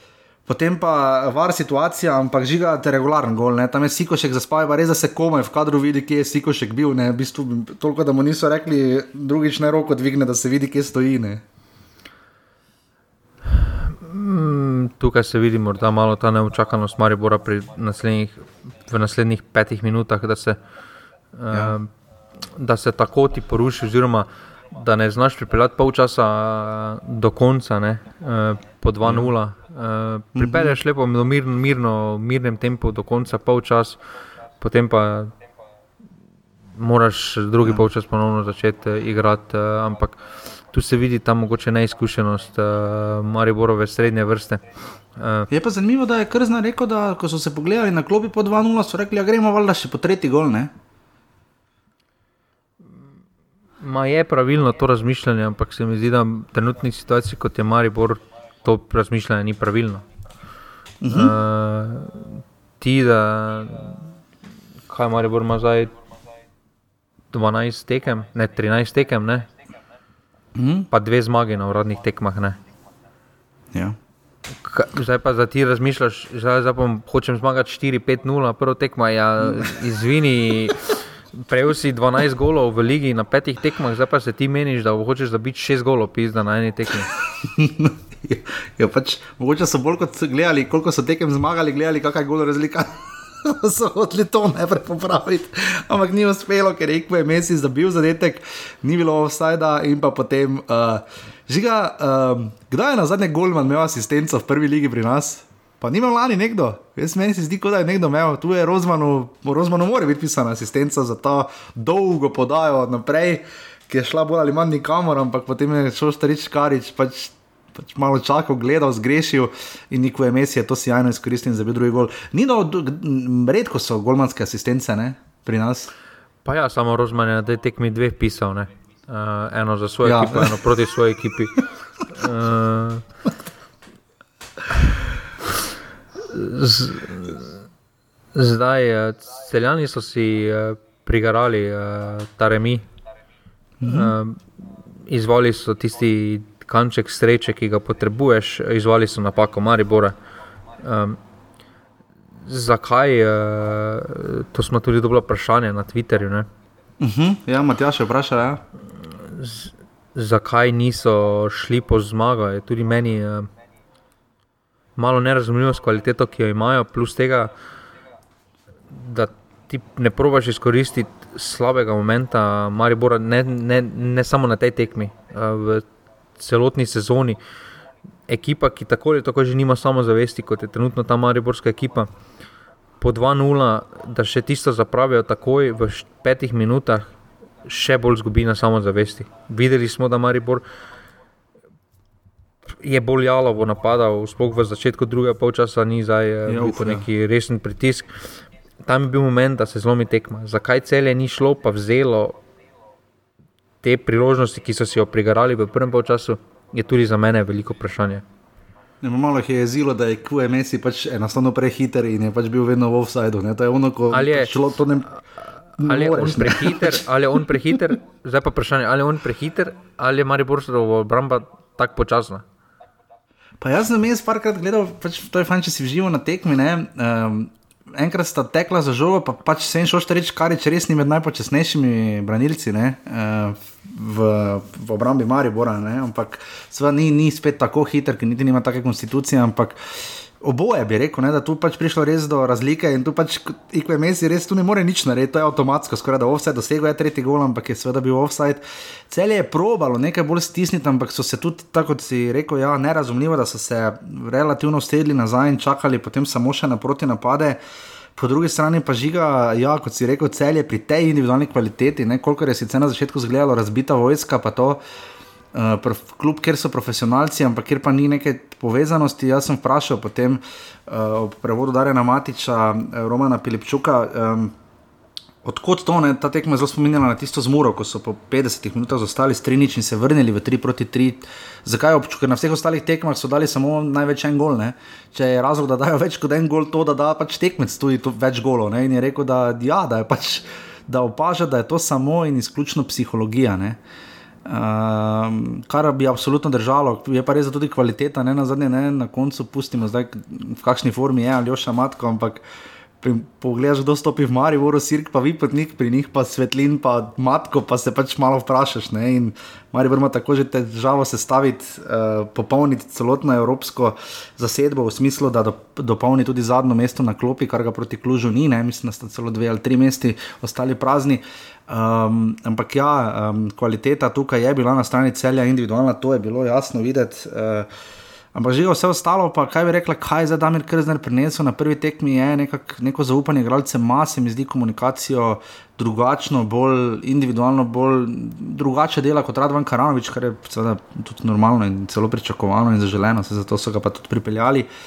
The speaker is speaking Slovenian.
Potem pa var situacija, ampak žiga te regularen gol, ne? tam je Sikošek zaspal, pa res da se komaj v kadru vidi, kje je Sikošek bil, ne? v bistvu toliko, da mu niso rekli, drugič ne roko dvigne, da se vidi, kje stoji. Ne? Mm, tukaj se vidi morda malo ta neučakanost Maribora pri naslednjih, v naslednjih petih minutah, da se, Ja. uh, da se tako ti poruši, oziroma da ne znaš pripeljati polčasa uh, do konca, ne, uh, po 2-0. Uh, pripelješ lepo do mirno, mirno, mirnem tempu do konca polčas, potem pa moraš drugi ja. polčas ponovno začeti uh, igrati, uh, ampak tu se vidi ta mogoče neizkušenost uh, Mariborove srednje vrste. Uh, Je pa zanimivo, da je Krzna rekel, da ko so se pogledali na klopi po 2-0, so rekli, da gremo valjda še po tretji gol. Ne? Ma je pravilno to razmišljanje, ampak se mi zdi, da v trenutni situaciji, kot je Maribor, to razmišljanje ni pravilno. Uh -huh. uh, ti, da kaj ima zdaj 12 tekem, ne 13 tekem, ne? Uh -huh. pa dve zmage na uradnih tekmah. Ne? ja. Ka- Zdaj pa za ti razmišljaš, zdaj, zdaj pa hočem zmagati 4-5-0, prvo tekmo, ja, izvini. Prejel si 12 golov v ligi na petih tekmah, zdaj pa se ti meniš, da hočeš zabiti 6 golov, pizda na eni tekmi. ja, pač, mogoče so bolj kot gledali, koliko so tekem zmagali, gledali, kakšna je gola razlika. so hoteli to najprej popraviti, ampak ni uspelo, ker je Ekve Messi zabil zadetek, ni bilo offsajda in pa potem. Uh, žiga, um, kdaj je na zadnje Golman imel asistenco v prvi ligi pri nas? Pa nima lani nekdo, jaz meni se zdi, da je nekdo imel, tu je Rozmanu, Rozmanu mora biti pisana asistenca za ta dolgo podajo naprej, ki je šla bolj ali manj nikamor, ampak potem je šel starič Karič, pač, pač malo čakal, gledal, zgrešil in Niko je Messi je to sjajno izkoristil in zabil drugi gol. Ni do, redko so golmanske asistence ne, pri nas. Pa ja, samo Rozman je na tej tekmi dveh pisal, ne? Uh, eno za svojo Ja. ekipo, eno proti svoji ekipi. Uh, z, zdaj, eh, celjani so si uh, prigarali uh, ta remi. Uh, izvali so tisti kanček sreče, ki ga potrebuješ, izvali so napako Maribora. Um, zakaj? Uh, to smo tudi dobili vprašanje na Twitterju. Ne? Uh -huh. Ja, Matjaš je vprašal. Ja. zakaj niso šli po zmago, je tudi meni uh, malo nerazumljivo s kvaliteto, ki jo imajo, plus tega, da ti ne probaš izkoristiti slabega momenta Maribora, ne, ne, ne samo na tej tekmi, uh, v celotni sezoni. Ekipa, ki tako ali tako že nima samozavesti, kot je trenutno ta Mariborska ekipa, po 2-0, da še tisto zapravijo takoj v petih minutah, še bolj zgubi na samozavesti. Videli smo, da Maribor je bolj jalovo napadal, sploh v začetku drugega polčasa, ni zdaj Ja, ja. neki resen pritisk. Tam je bil moment, da se zlomi tekma. Zakaj celje ni šlo, pa vzelo te priložnosti, ki so si jo prigarali v prvem polčasu, je tudi za mene veliko vprašanje. Ne, malo jih je jezilo, da je QMS pač enostavno prehiter in je pač bil vedno v offsajdu. To je ono, ko Ali je- pač šlo to ne. Ali je, moreš, prehiter, ali je on prehiter, zdaj pa vprašanje, ali je on prehiter, ali je Mariborova obramba tako počasna. Pa jaz sem jaz parkrat gledal, pač to je fajn, če si živo na tekmi. ne, Um, enkrat sta tekla za žogo, pa pač se en šoštarič, kar je res ni med najpočasnejšimi branilci ne, uh, v, v obrambi Maribora. Ne, ampak seveda ni, ni spet tako hiter, ker niti nima take konstitucije, ampak. Oboje bi rekel, ne, da tu pač prišlo res do razlike in tu pač IQMS res tu ne more nič narediti, to je avtomatsko, skoraj da offside dosegel je tretji gol, ampak je seveda bil offside. Celje je probalo nekaj bolj stisniti, ampak so se tudi, tako kot si rekel, ja, nerazumljivo, da so se relativno sedli nazaj in čakali potem samo še na proti napade. Po drugi strani pa žiga, ja, kot si rekel, celje pri tej individualni kvaliteti, koliko je sicer na začetku izgledalo razbita vojska, pa to uh, prof, klub, kjer so profesionalci, ampak kjer pa ni neke povezanosti. Jaz sem vprašal potem uh, ob prevodu Darjana Matiča, uh, Romana Pilipčuka. Um, Odkot to, ne, ta tekma je zelo spominjala na tisto zmuro, ko so po 50 minutah zostali strinič in se vrnili v 3 proti 3. Zakaj občutek, ker na vseh ostalih tekmah so dali samo največ en gol. Ne? Če je razlog, da dajo več kot en gol, to, da da pač tekmec tudi več golov. Ne? In je rekel, da, ja, da je pač, da opaža, da je to samo in izključno psihologija. Ne? Um, kar bi absolutno držalo, je pa res tudi kvaliteta, ne na zadnje, ne na koncu pustimo, zdaj, v kakšni formi je ali oša matko, ampak pri- pogledaš, kdo stopi v Mariboru, sirk pa vipotnik, pri njih pa svetlin, pa matko, pa se pač malo vprašaš. Ne? In Maribor ima tako že težavo sestaviti, uh, popolniti celotno evropsko zasedbo, v smislu, da do, dopolni tudi zadnjo mesto na klopi, kar ga proti klužu ni, ne? mislim, da sta celo dve ali tri mesti ostali prazni. Um, ampak ja, um, kvaliteta tukaj je bila na strani celja individualna, to je bilo jasno videti. Uh, Ampak že vse ostalo, pa kaj bi rekla, kaj za Damir Krzner prinesel na prvi tekmi, je nekak, neko zaupanje igralce, ima se mi zdi komunikacijo drugačno, bolj individualno, bolj drugače dela kot Radvan Karanovič, kar je seveda tudi normalno in celo pričakovano in zaželeno, se zato so ga pa tudi pripeljali.